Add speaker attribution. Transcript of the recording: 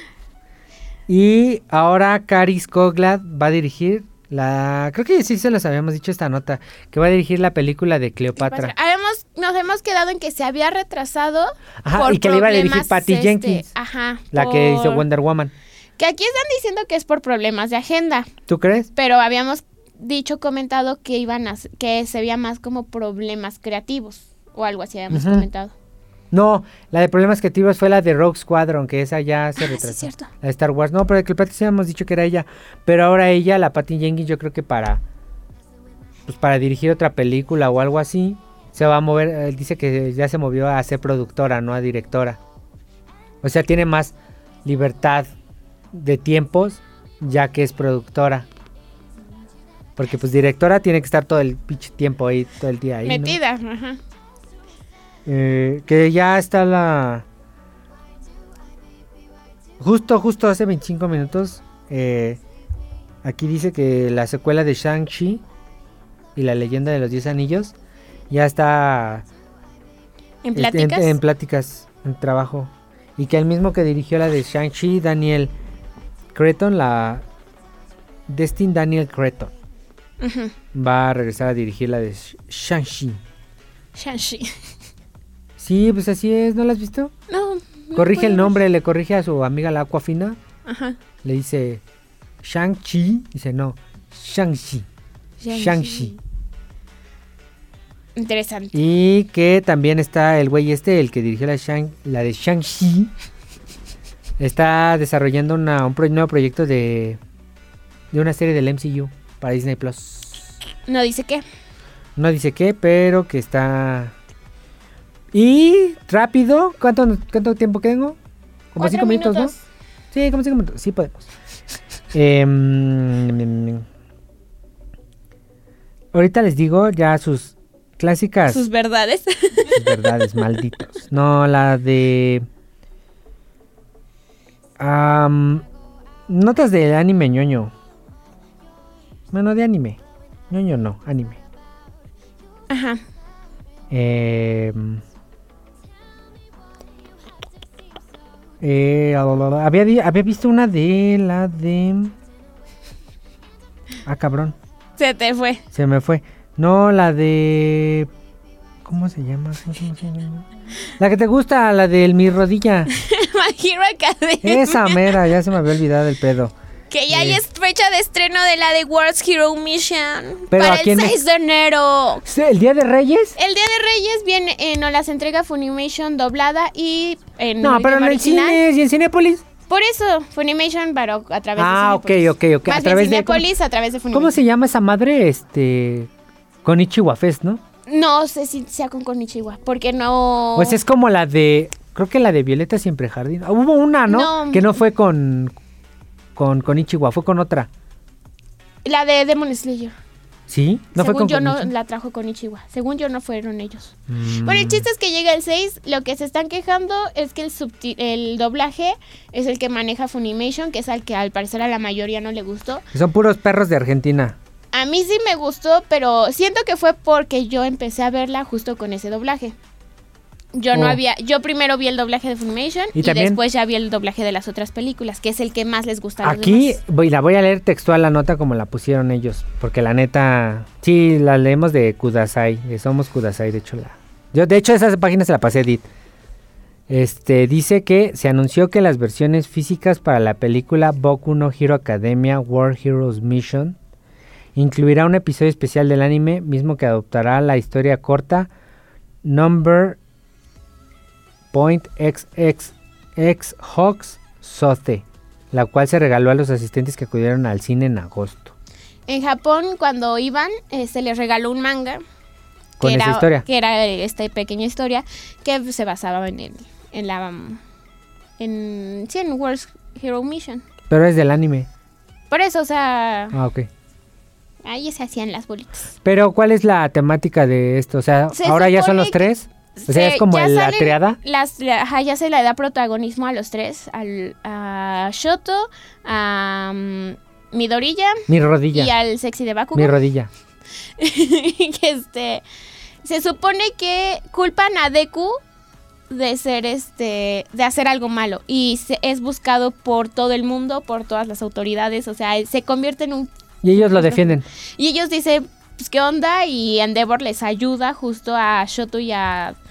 Speaker 1: Y ahora Caris Coglad va a dirigir la... Creo que sí se los habíamos dicho esta nota. Que va a dirigir la película de Cleopatra.
Speaker 2: Nos hemos quedado en que se había retrasado.
Speaker 1: Ajá,
Speaker 2: por
Speaker 1: y que le iba a dirigir Patty
Speaker 2: este,
Speaker 1: Jenkins.
Speaker 2: Ajá.
Speaker 1: La que hizo Wonder Woman.
Speaker 2: Que aquí están diciendo que es por problemas de agenda.
Speaker 1: ¿Tú crees?
Speaker 2: Pero habíamos dicho, comentado que iban a, que se veía más como problemas creativos o algo así habíamos comentado.
Speaker 1: No, la de problemas creativos fue la de Rogue Squadron, que esa ya se
Speaker 2: Ah, sí,
Speaker 1: retrasó.
Speaker 2: es cierto.
Speaker 1: La de Star Wars. No, pero que el sí habíamos dicho que era ella. Pero ahora ella, la Patty Jenkins, yo creo que para. Pues para dirigir otra película o algo así. Se va a mover. Él dice que ya se movió a ser productora, no a directora. O sea, tiene más libertad de tiempos, ya que es productora. Porque pues directora tiene que estar todo el pinche tiempo ahí, todo el día ahí. ¿no?
Speaker 2: Metida, ajá.
Speaker 1: Eh, que ya está la... Justo, justo hace 25 minutos, eh, aquí dice que la secuela de Shang-Chi y la leyenda de los 10 anillos ya está
Speaker 2: ¿En
Speaker 1: este,
Speaker 2: pláticas?
Speaker 1: en, pláticas, en trabajo. Y que el mismo que dirigió la de Shang-Chi, Daniel Creton, la... Destin Daniel Creton, va a regresar a dirigir la de Sh- Shang-Chi.
Speaker 2: Shang-Chi.
Speaker 1: Sí, pues así es, ¿no la has visto?
Speaker 2: No. no
Speaker 1: Corrige el nombre, le corrige a su amiga la Aquafina.
Speaker 2: Ajá.
Speaker 1: Le dice Shang-Chi. Dice no, Shang-Chi. Shang-Chi.
Speaker 2: Interesante.
Speaker 1: Y que también está el güey este, el que dirigió la, Shang, la de Shang-Chi. Está desarrollando una- un pro- nuevo proyecto de, de una serie del MCU para Disney Plus.
Speaker 2: No dice qué.
Speaker 1: No dice qué, pero que está. Y rápido, ¿cuánto, cuánto tiempo tengo? Como cinco minutos, ¿no? Sí, como cinco minutos, sí podemos. Em, ahorita les digo ya sus clásicas
Speaker 2: Sus verdades.
Speaker 1: sus verdades, malditos. No, la de. am, notas de anime ñoño. Bueno, de anime. ñoño no, anime.
Speaker 2: Ajá.
Speaker 1: Em, eh, había, había visto una de la de. Ah, cabrón.
Speaker 2: Se te fue.
Speaker 1: Se me fue. No, la de. ¿Cómo se llama? ¿Cómo se llama? ¿Cómo se llama? La que te gusta, la del mi rodilla.
Speaker 2: My Hero Academia.
Speaker 1: Esa mera, ya se me había olvidado el pedo.
Speaker 2: Que ya hay fecha de estreno de la de World's Hero Mission.
Speaker 1: Pero
Speaker 2: para
Speaker 1: ¿a quién
Speaker 2: el
Speaker 1: es?
Speaker 2: 6 de enero.
Speaker 1: Sí, ¿El día de Reyes?
Speaker 2: El Día de Reyes viene, eh, nos las entrega Funimation doblada y en
Speaker 1: No, pero en el cine y en Cinépolis.
Speaker 2: Por eso, Funimation, pero a través
Speaker 1: Ah,
Speaker 2: de
Speaker 1: ok,
Speaker 2: Cinépolis.
Speaker 1: ok, ok.
Speaker 2: Más
Speaker 1: A través de. ¿cómo,
Speaker 2: Cinépolis a través de Funimation.
Speaker 1: cómo se llama esa madre? Este. Con Fest, ¿no?
Speaker 2: No sé si sea con Konichiwa, porque no...
Speaker 1: Pues es como la de. Creo que la de Violeta Siempre Jardín. Ah, Hubo una, ¿no?
Speaker 2: No.
Speaker 1: Que no fue con. Con, con Ichiwa, fue con otra.
Speaker 2: La de Demon Slayer.
Speaker 1: ¿Sí? ¿No fue
Speaker 2: Según
Speaker 1: con
Speaker 2: yo no la trajo Konichiwa. Según yo no fueron ellos.
Speaker 1: Mm.
Speaker 2: Bueno, el chiste es que llega el 6. Lo que se están quejando es que el, el doblaje es el que maneja Funimation, que es al que al parecer a la mayoría no le gustó.
Speaker 1: Son puros perros de Argentina.
Speaker 2: A mí sí me gustó, pero siento que fue porque yo empecé a verla justo con ese doblaje. Yo no
Speaker 1: Oh.
Speaker 2: había, yo primero vi el doblaje de Funimation
Speaker 1: Y
Speaker 2: y,
Speaker 1: también-
Speaker 2: después ya vi el doblaje de las otras películas, que es el que más les gusta a los
Speaker 1: Aquí
Speaker 2: demás.
Speaker 1: voy, la voy a leer textual la nota como la pusieron ellos. Porque la neta. Sí, la leemos de Kudasai. de Somos Kudasai, de hecho. La, yo, de hecho, esa página se la pasé a Edith. Este, dice que se anunció que las versiones físicas para la película Boku no Hero Academia World Heroes Mission incluirá un episodio especial del anime, mismo que adoptará la historia corta Number Point XXX Hawks Sote, la cual se regaló a los asistentes que acudieron al cine en agosto.
Speaker 2: En Japón, cuando iban, eh, se les regaló un manga.
Speaker 1: Con
Speaker 2: que
Speaker 1: esa
Speaker 2: era,
Speaker 1: historia.
Speaker 2: Que era esta pequeña historia que se basaba en, el- en la... En, sí, en World Hero Mission.
Speaker 1: Pero es del anime.
Speaker 2: Por eso, o sea,
Speaker 1: Ah, ok.
Speaker 2: ahí se hacían las bolitas.
Speaker 1: Pero ¿cuál es la temática de esto? O sea,
Speaker 2: Se
Speaker 1: ahora ya son los tres. O sea,
Speaker 2: Se-
Speaker 1: es como
Speaker 2: ya
Speaker 1: la
Speaker 2: salen
Speaker 1: triada.
Speaker 2: Las, la- ajá, ya se le da protagonismo a los tres. Al, a Shoto, a um, Midorilla
Speaker 1: Mi rodilla.
Speaker 2: y al sexy de Bakugo.
Speaker 1: Mi rodilla.
Speaker 2: este se supone que culpan a Deku de ser este de hacer algo malo y se- es buscado por todo el mundo por todas las autoridades o sea se convierte en un
Speaker 1: Y ellos lo defienden.
Speaker 2: y ellos dicen pues qué onda y Endeavor les ayuda justo a Shoto y a